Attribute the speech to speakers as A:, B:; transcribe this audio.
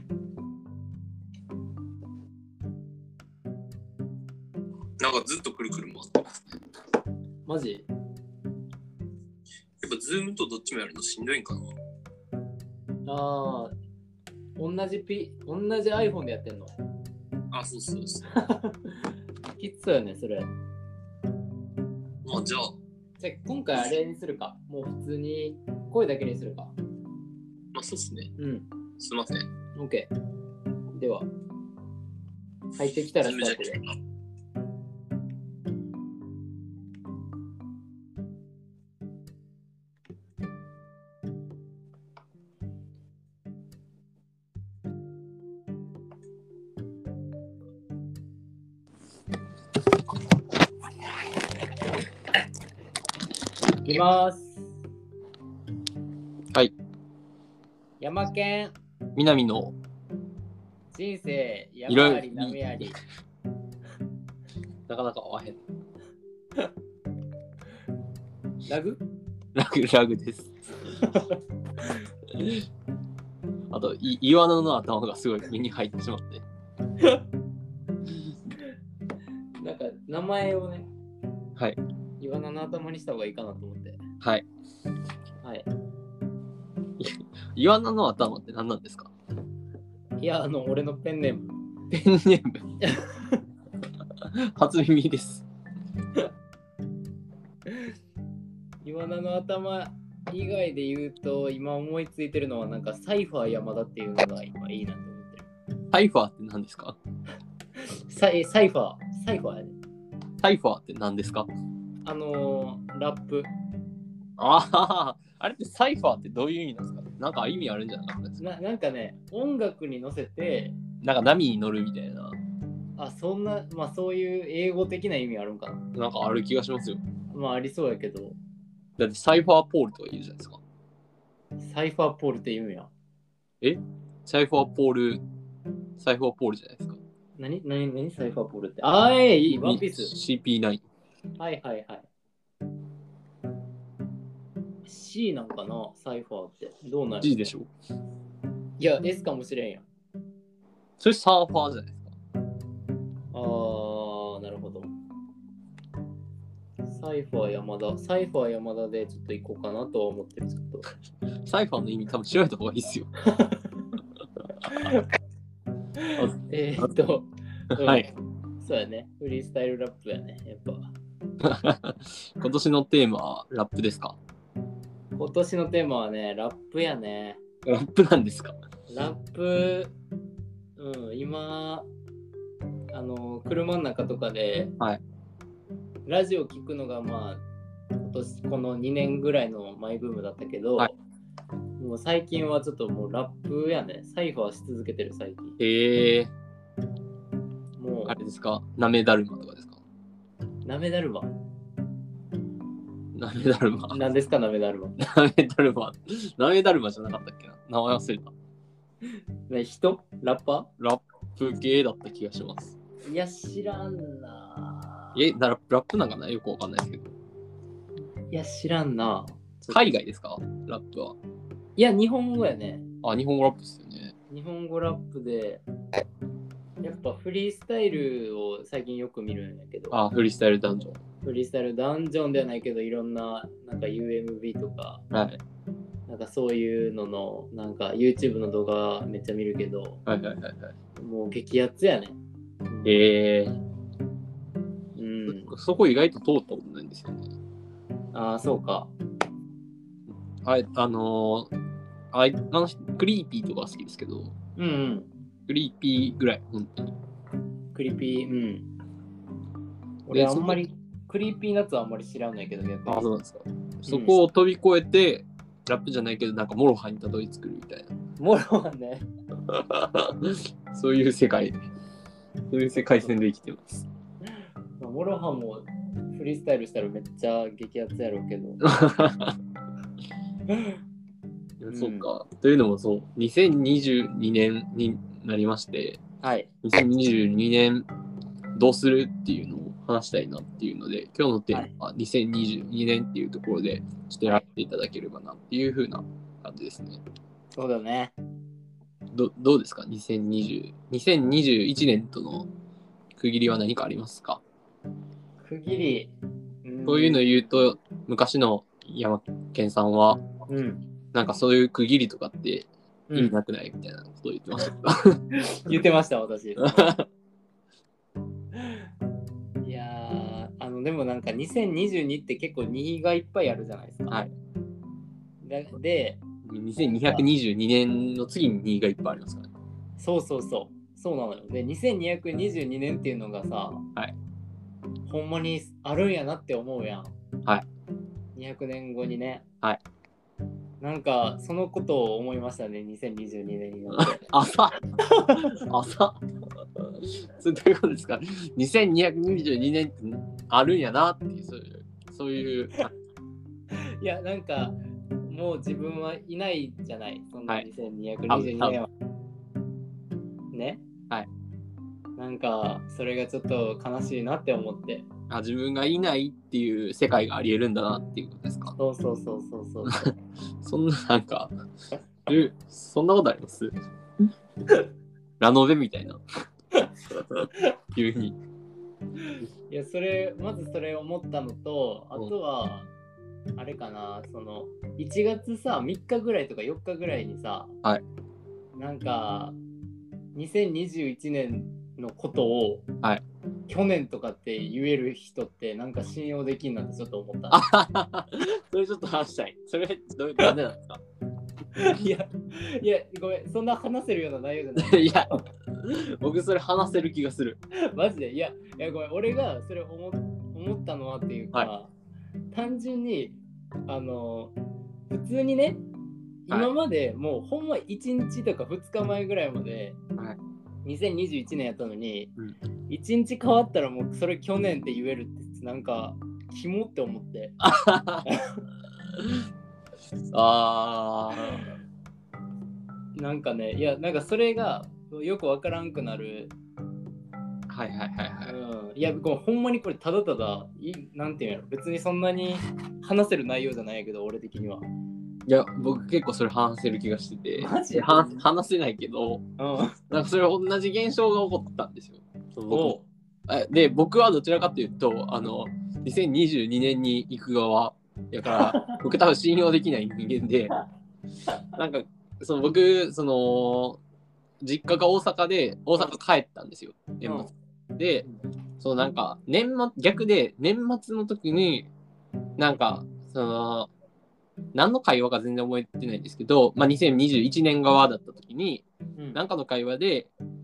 A: なんかずっとくるくる回ってます。
B: マジ
A: やっぱズームとどっちもやるのしんどいんかな。
B: ああ、同じピ、同じ iPhone でやってんの。
A: あ、そうそうそう。
B: きつそうよね、それ。
A: まあじゃあ、
B: じゃあ、今回あれにするか。もう普通に声だけにするか。
A: まあそうっすね。
B: うん、
A: すいません。
B: OK。では、入ってきたら
A: ズー
B: ス
A: ム
B: タ
A: じゃ
B: ートで。いきます。
A: はい。
B: 山県
A: 南の
B: 人生
A: いろ
B: 山
A: いろ
B: あり波あり。
A: なかなか合わへん。
B: ラグ
A: ラグラグ です。あと、いイワナの頭がすごい目に入ってしまって。
B: なんか名前をね、
A: はい。
B: イワナの頭にした方がいいかなと思って。
A: はい。
B: はい。
A: イワナの頭って何なんですか
B: いや、あの、俺のペンネーム。
A: ペンネー ム。初耳です。
B: イワナの頭以外で言うと、今思いついてるのは、なんかサイファー山田っていうのが今いいなと思ってる。
A: サイファーって何ですか
B: サイサイファー、サイファーやね。
A: サイファーって何ですか
B: あのー、ラップ。
A: ああ、あれってサイファー ってどういう意味なんですかなんか意味あるんじゃなかったですか
B: ななんかね、音楽に乗せて、
A: なんか波に乗るみたいな、
B: あ、そんな、まあそういう英語的な意味あるんかな。
A: なんかある気がしますよ。
B: まあありそうやけど、
A: だってサイファーポールとか言うじゃないですか。
B: サイファーポールって言うんや。
A: サイファーポール、サイファーポールじゃないですか。
B: 何何何サイファーポールって。あーえいい、ワンピース。
A: CP9。
B: はいはいはい。C なんかなサイファーって。どうなる
A: G でしょ
B: いや、S かもしれんやん。
A: それサーファーじゃないですか。
B: あー、なるほど。サイファー山田。サイファー山田でちょっと行こうかなとは思ってるちょっと。
A: サイファーの意味多分調べた方がいいですよ。
B: えー、っと、うん
A: はい。
B: そうやね。フリースタイルラップやね。やっぱ。
A: 今年のテーマはラップですか
B: 今年のテーマはね、ラップやね。
A: ラップなんですか
B: ラップ、うん、今、あの、車の中とかで、
A: はい
B: ラジオ聞くのが、まあ、今年、この2年ぐらいのマイブームだったけど、
A: はい
B: もう最近はちょっともうラップやね、サイファーし続けてる最近。
A: へえ、
B: も
A: あれですかなめだるまとかですか
B: う、なめだるま。
A: なめだるま。
B: 何ですか、なめだ るま。
A: なめだるま。なめだるまじゃなかったっけな名前忘れた。
B: ね、人ラッパ
A: ラップ系だった気がします。
B: ーいや、知らんな。
A: え、ならラップなんかなよくわかんないですけど。
B: いや、知らんな。
A: 海外ですかラップは。
B: いや、日本語やね。
A: あ、日本語ラップですよね。
B: 日本語ラップでやっぱフリースタイルを最近よく見るんやけど
A: あ、フリースタイルダンジョ
B: フリースタイルダンジョンではないけどいろんななんか UMB とか
A: ン。はい。
B: なんかそういうののなんか YouTube の動画めっちゃ見るけど
A: はいはいはいはい。
B: もう激アツやね
A: ええ
B: うん
A: そこ意外と通ったことないんですよね。
B: ああそうか
A: あい、あのー、あい、あの人、クリーピーとかは好きですけど、
B: うん
A: クリーピーぐらい、本当に。
B: うんクリピーうん俺あ
A: そこ
B: んまりクリーピーナッツはあんまり知らんないけど逆
A: あ、そう
B: に
A: なんですか。そこを飛び越えて、ラップじゃないけど、なんか、モロハにたどり着くみたい
B: モロはね
A: な。 そういう世界、そういう世界線で生きてます。
B: まあモロハもフリースタイルしたらめっちゃ激アツやろうけ ど
A: いや
B: うん
A: そうか。というのも、そう、2022年になりまして、
B: はい
A: 2022年どうするっていうのを話したいなっていうので、今日のテーマは2022年っていうところで、ちょっとやっていただければなっていうふうな感じですね。
B: そうだね。
A: どどうですか ?2020、2021年との区切りは何かありますか
B: 区切り。ん
A: こういうの言うと、昔の山健さんは、
B: うん。
A: なんかそういう区切りとかって
B: う
A: 意味
B: ん、
A: なくないみたいなことを言ってましたけど。
B: 言ってました、 私。いやーあのでもなんか2022って結構2がいっぱいあるじゃないですか。
A: はい
B: だで
A: 2222年の次に2がいっぱいありますからね。
B: そうそうそうそうなのよ。で2222年っていうのがさ、
A: はい
B: ほんまにあるんやなって思うやん。
A: は
B: 200年後にね。
A: はい
B: なんかそのことを思いましたね2022年にな って。
A: 朝朝それどういうことですか ?2222 年ってあるんやなっていう、そういう、そういう、
B: いやなんかもう自分はいないじゃないそんな
A: はい
B: 2222年は。ね
A: はい。
B: なんかそれがちょっと悲しいなって思って。
A: あ自分がいないっていう世界がありえるんだなっていうことですか
B: そうそうそうそうそう。
A: そんななんか、えそんなことありますラノベみたいな。 急に。
B: いやそれまずそれ思ったのとあ
A: うん
B: とは、あれかなその1月さ3日ぐらいとか4日ぐらいにさ、
A: はい
B: なんか2021年のことを、
A: はい
B: 去年とかって言える人ってなんか信用できんなってちょっと思った
A: あはははそれちょっと話したい。それどういうなんでなんですか
B: いやいやごめんそんな話せるような内容じゃない
A: いや、僕それ話せる気がする。
B: マジでいやいやごめん俺がそれ思思ったのはっていうか、
A: は
B: 単純にあの普通にね
A: はい
B: 今までもうほんま1日とか2日前ぐらいまで、
A: は
B: 2021年やったのに、
A: うん
B: 一1日変わったらもうそれ去年って言えるってなんかキモって思って
A: あ
B: なんかねいやなんかそれがよくわからんくなる、
A: ーはいはいはいはい。
B: うん、いやごめんほんまにこれただただいなんていうんやろ別にそんなに話せる内容じゃないけど俺的にはい
A: や、僕結構それ話せる気がしてて、
B: マジ
A: 話話せないけど、
B: うん
A: なんかそれ同じ現象が起こったんですよ。僕もえで、僕はどちらかというと、あの、2022年に行く側やから、僕多分信用できない人間で、なんか、その僕、その、実家が大阪で、大阪帰ったんですよ、年末。で、そうなんか年末逆で年末の時になんかその何の会話か全然覚えてないんですけど、まあ、2021年側だった時に
B: うん
A: 何かの会話で